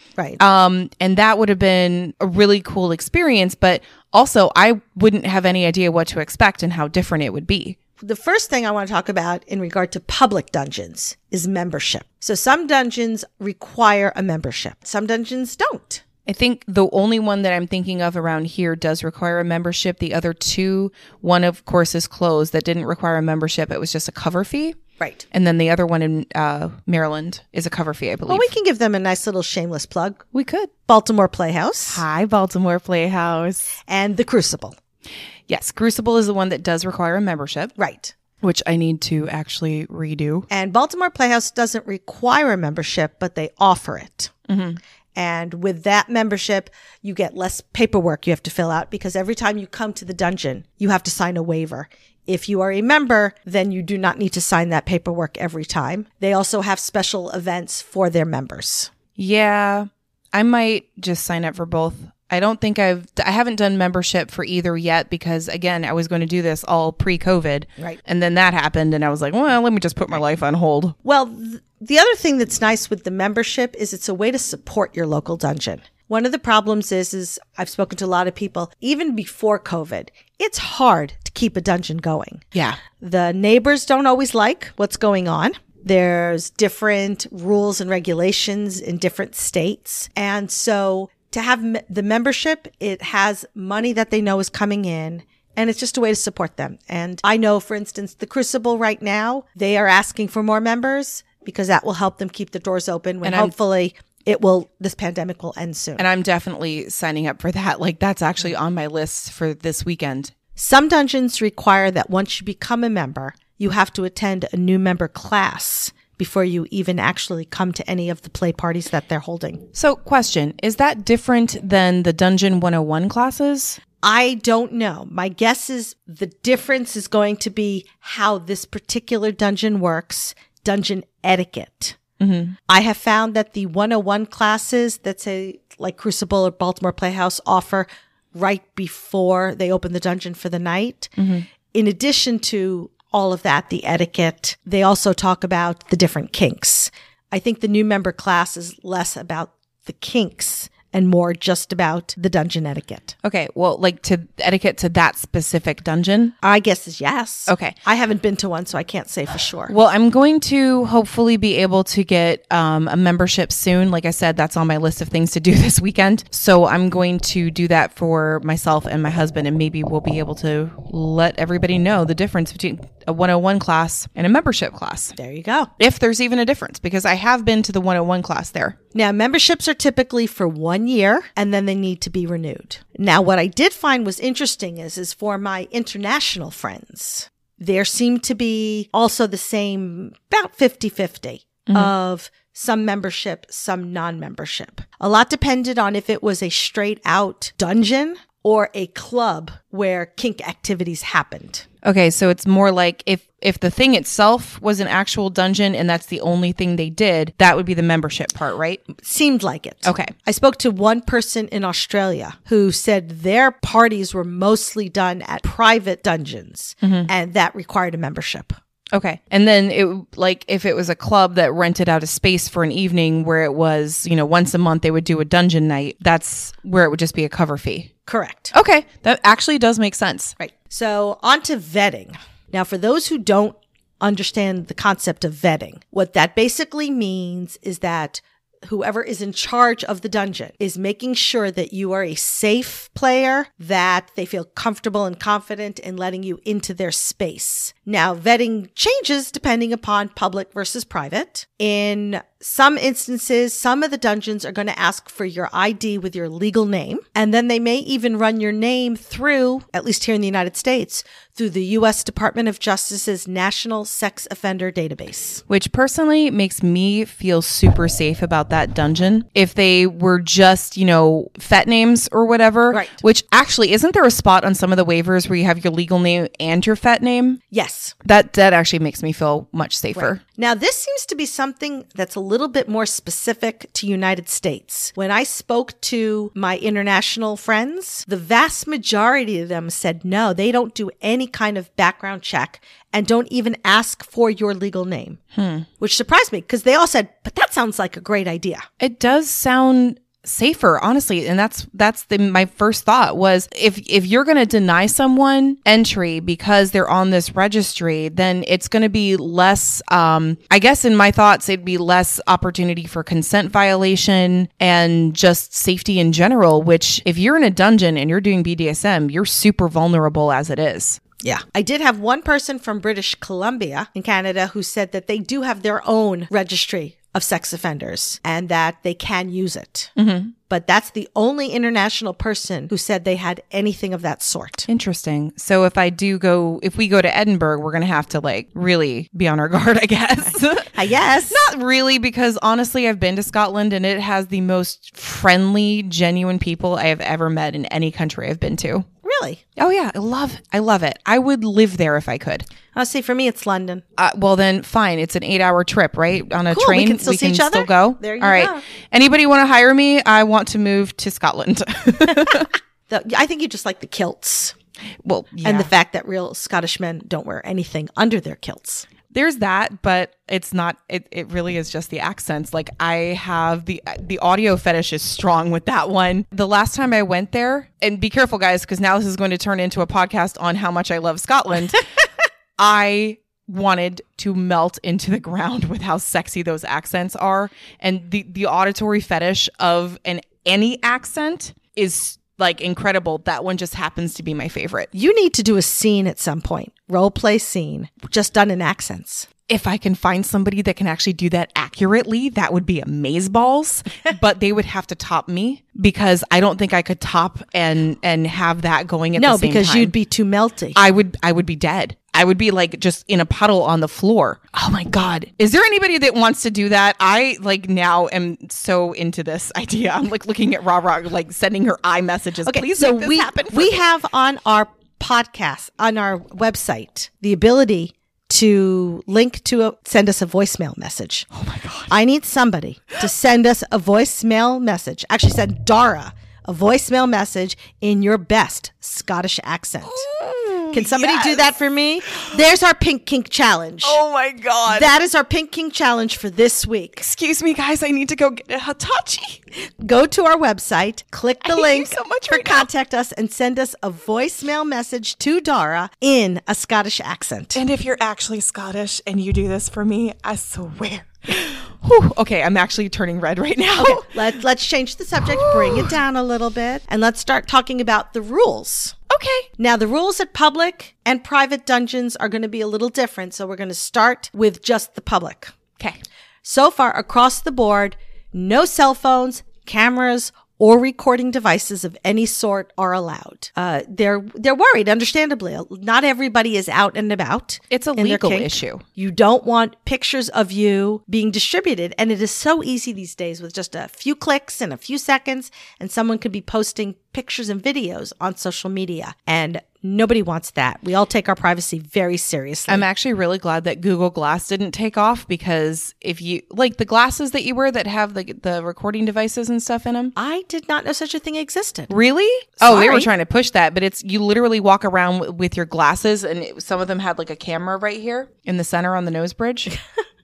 right. Um, and that would have been a really cool experience, but also I wouldn't have any idea what to expect and how different it would be. the first thing I want to talk about in regard to public dungeons is membership. So some dungeons require a membership. Some dungeons don't. I think the only one that I'm thinking of around here does require a membership. The other two, one of course is closed that didn't require a membership. It was just a cover fee. Right. And then the other one in uh, Maryland is a cover fee, I believe. Well, we can give them a nice little shameless plug. Oh, we could. Baltimore Playhouse Hi, Baltimore Playhouse. and the Crucible. Yes, Crucible is the one that does require a membership, Right. which I need to actually redo. And Baltimore Playhouse doesn't require a membership, but they offer it. And with that membership, you get less paperwork you have to fill out because every time you come to the dungeon, you have to sign a waiver. If you are a member, then you do not need to sign that paperwork every time. They also have special events for their members. Yeah, I might just sign up for both. I don't think I've I haven't done membership for either yet because again, I was going to do this all pre-COVID. Right. And then that happened and I was like, well, let me just put my life on hold. Well, th- the other thing that's nice with the membership is it's a way to support your local dungeon. One of the problems is is I've spoken to a lot of people even before COVID. It's hard to keep a dungeon going. Yeah. The neighbors don't always like what's going on. There's different rules and regulations in different states. And so to have me- the membership, it has money that they know is coming in. And it's just a way to support them. And I know, for instance, the Crucible right now, they are asking for more members because that will help them keep the doors open when And I'm- hopefully it will, this pandemic will end soon. And I'm definitely signing up for that. Like that's actually on my list for this weekend. Some dungeons require that once you become a member, you have to attend a new member class before you even actually come to any of the play parties that they're holding. So, question, is that different than the Dungeon 101 classes? I don't know. My guess is the difference is going to be how this particular dungeon works, dungeon etiquette. I have found that the 101 classes that say like Crucible or Baltimore Playhouse offer right before they open the dungeon for the night. In addition to all of that, the etiquette, they also talk about the different kinks. I think the new member class is less about the kinks and more just about the dungeon etiquette. Okay. Well, like to etiquette to that specific dungeon. I guess is yes. Okay. I haven't been to one, so I can't say for sure. Well, I'm going to hopefully be able to get um, a membership soon. Like I said, that's on my list of things to do this weekend. So I'm going to do that for myself and my husband, and maybe we'll be able to let everybody know the difference between a 101 class and a membership class. There you go. If there's even a difference, because I have been to the 101 class there. Now, memberships are typically for one year and then they need to be renewed. Now, what I did find was interesting is, is for my international friends, there seemed to be also the same, about 50 50 Mm-hmm. of some membership, some non membership. A lot depended on if it was a straight out dungeon or a club where kink activities happened. Okay, so it's more like if if the thing itself was an actual dungeon and that's the only thing they did, that would be the membership part, right? Seemed like it. Okay. I spoke to one person in Australia who said their parties were mostly done at private dungeons and that required a membership. Okay. And then it like if it was a club that rented out a space for an evening where it was, you know, once a month they would do a dungeon night, that's where it would just be a cover fee. Correct. Okay. That actually does make sense. Right. So, on to vetting. Now, for those who don't understand the concept of vetting, what that basically means is that whoever is in charge of the dungeon is making sure that you are a safe player, that they feel comfortable and confident in letting you into their space. Now, vetting changes depending upon public versus private. In some instances, some of the dungeons are going to ask for your ID with your legal name, and then they may even run your name through, at least here in the United States, through the U.S. Department of Justice's National Sex Offender Database. Which personally makes me feel super safe about that dungeon. If they were just, you know, fet names or whatever, Right. which actually isn't there a spot on some of the waivers where you have your legal name and your fet name? Yes. That that actually makes me feel much safer. Now, this seems to be something that's a little bit more specific to United States. When I spoke to my international friends, the vast majority of them said no, they don't do any kind of background check and don't even ask for your legal name, which surprised me because they all said, but that sounds like a great idea. It does sound safer honestly and that's that's the my first thought was if if you're going to deny someone entry because they're on this registry then it's going to be less um i guess in my thoughts it'd be less opportunity for consent violation and just safety in general which if you're in a dungeon and you're doing BDSM you're super vulnerable as it is Yeah. I did have one person from British Columbia in Canada who said that they do have their own registry of sex offenders and that they can use it. But that's the only international person who said they had anything of that sort. interesting so if i do go if we go to edinburgh we're going to have to like really be on our guard i guess I guess. Not really, because honestly, I've been to Scotland and it has the most friendly, genuine people I have ever met in any country I've been to. Really? Oh yeah, I love, I love it. I would live there if I could. Oh, see, for me, it's London. Uh, well, then fine. It's an eight-hour trip, right? On a Cool, we train, can still see each other. go. There you All right. go. Anybody want to hire me? I want to move to Scotland. The, I think you just like the kilts well, and the fact that real Scottish men don't wear anything under their kilts. there's that but it's not it, it really is just the accents like i have the the audio fetish is strong with that one the last time i went there and be careful guys because now this is going to turn into a podcast on how much i love scotland i wanted to melt into the ground with how sexy those accents are and the the auditory fetish of an any accent is like incredible that one just happens to be my favorite You need to do a scene at some point, role play scene, just done in accents. if I can find somebody that can actually do that accurately, that would be amazeballs. but they would have to top me because I don't think I could top and and have that going at No, the same because time. you'd be too melty. I would I would be dead. I would be like just in a puddle on the floor. Oh my god. Is there anybody that wants to do that? I like now am so into this idea. I'm like looking at Ra Ra like sending her eye messages. Please make this we happen for we me. have on our podcast on our website the ability to link to a, send us a voicemail message. Oh my god! I need somebody to send us a voicemail message. Actually, send Dara a voicemail message in your best Scottish accent. Can somebody do that for me? There's our pink kink challenge. Oh my god. That is our pink kink challenge for this week. Excuse me, guys. I need to go get a Hitachi. Go to our website, click the hate you link so much for right now. contact us, and send us a voicemail message to Dara in a Scottish accent. And if you're actually Scottish and you do this for me, I swear. Whew, okay, I'm actually turning red right now. Okay. Let, let's change the subject, bring it down a little bit, and let's start talking about the rules. Now, the rules at public and private dungeons are going to be a little different, so we're going to start with just the public. Okay. So far, across the board, no cell phones, cameras, or recording devices of any sort are allowed. Uh, they're they're worried, understandably. Not everybody is out and about. It's a in their legal kink. issue. You don't want pictures of you being distributed, and it is so easy these days with just a few clicks and a few seconds, and someone could be posting pictures and videos on social media, and nobody wants that. We all take our privacy very seriously. I'm actually really glad that Google Glass didn't take off because if you like the glasses that you wear that have the the recording devices and stuff in them. I did not know such a thing existed. Really? Oh, they were Sorry. trying to push that, but it's you literally walk around w- with your glasses and it, some of them had like a camera right here in the center on the nose bridge.